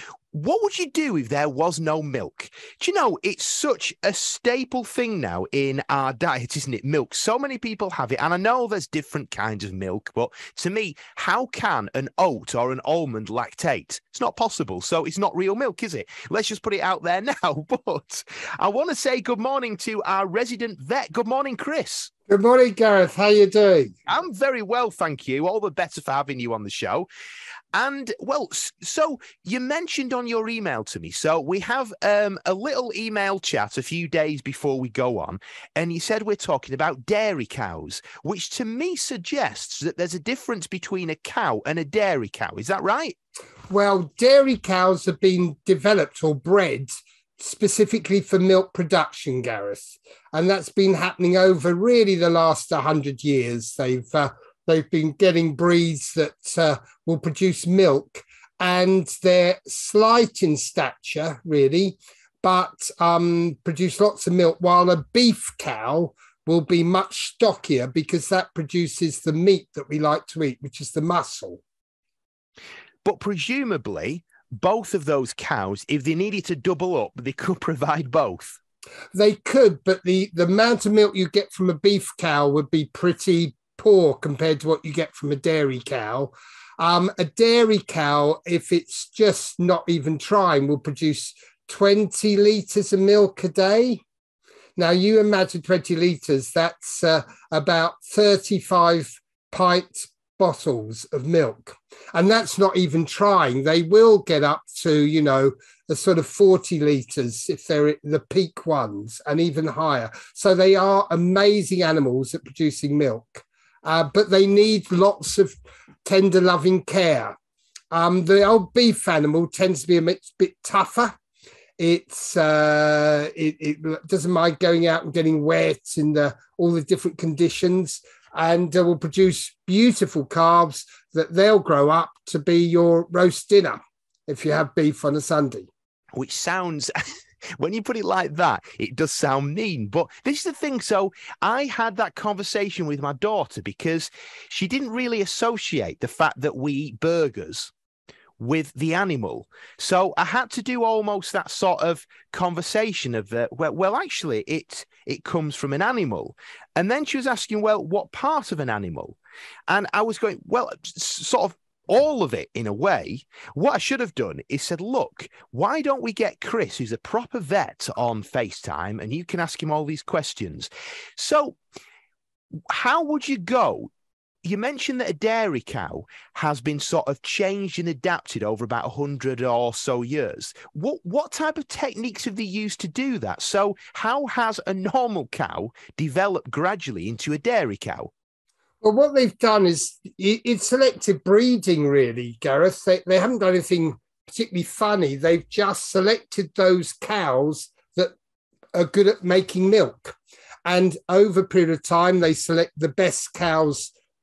What would you do if there was no milk? Do you know it's such a staple thing now in our diet, isn't it? Milk. So many people have it. And I know there's different kinds of milk, but to me, how can an oat or an almond lactate? It's not possible. So it's not real milk, is it? Let's just put it out there now. But I want to say good morning to our resident vet. Good morning, Chris. Good morning, Gareth. How are you doing? I'm very well, thank you. All the better for having you on the show. And well, so you mentioned on your email to me. So we have um, a little email chat a few days before we go on, and you said we're talking about dairy cows, which to me suggests that there's a difference between a cow and a dairy cow. Is that right? Well, dairy cows have been developed or bred specifically for milk production, Gareth, and that's been happening over really the last hundred years. They've uh, they've been getting breeds that uh, will produce milk, and they're slight in stature, really, but um, produce lots of milk. While a beef cow will be much stockier because that produces the meat that we like to eat, which is the muscle. But presumably, both of those cows, if they needed to double up, they could provide both. They could, but the, the amount of milk you get from a beef cow would be pretty poor compared to what you get from a dairy cow. Um, a dairy cow, if it's just not even trying, will produce 20 litres of milk a day. Now, you imagine 20 litres, that's uh, about 35 pint bottles of milk. And that's not even trying. They will get up to, you know, a sort of 40 litres if they're the peak ones and even higher. So they are amazing animals at producing milk, uh, but they need lots of tender loving care. Um, the old beef animal tends to be a bit, bit tougher. It's uh, it, it doesn't mind going out and getting wet in the all the different conditions and uh, will produce beautiful calves that they'll grow up to be your roast dinner if you have beef on a Sunday. Which sounds. when you put it like that, it does sound mean. But this is the thing. So I had that conversation with my daughter because she didn't really associate the fact that we eat burgers with the animal. So I had to do almost that sort of conversation of uh, well, well, actually, it it comes from an animal. And then she was asking, well, what part of an animal? And I was going, well, sort of all of it in a way. What I should have done is said, look, why don't we get Chris, who's a proper vet, on FaceTime and you can ask him all these questions? So, how would you go you mentioned that a dairy cow has been sort of changed and adapted over about 100 or so years. What, what type of techniques have they used to do that? So, how has a normal cow developed gradually into a dairy cow? Well, what they've done is it's selective breeding, really, Gareth. They, they haven't done anything particularly funny. They've just selected those cows that are good at making milk. And over a period of time, they select the best cows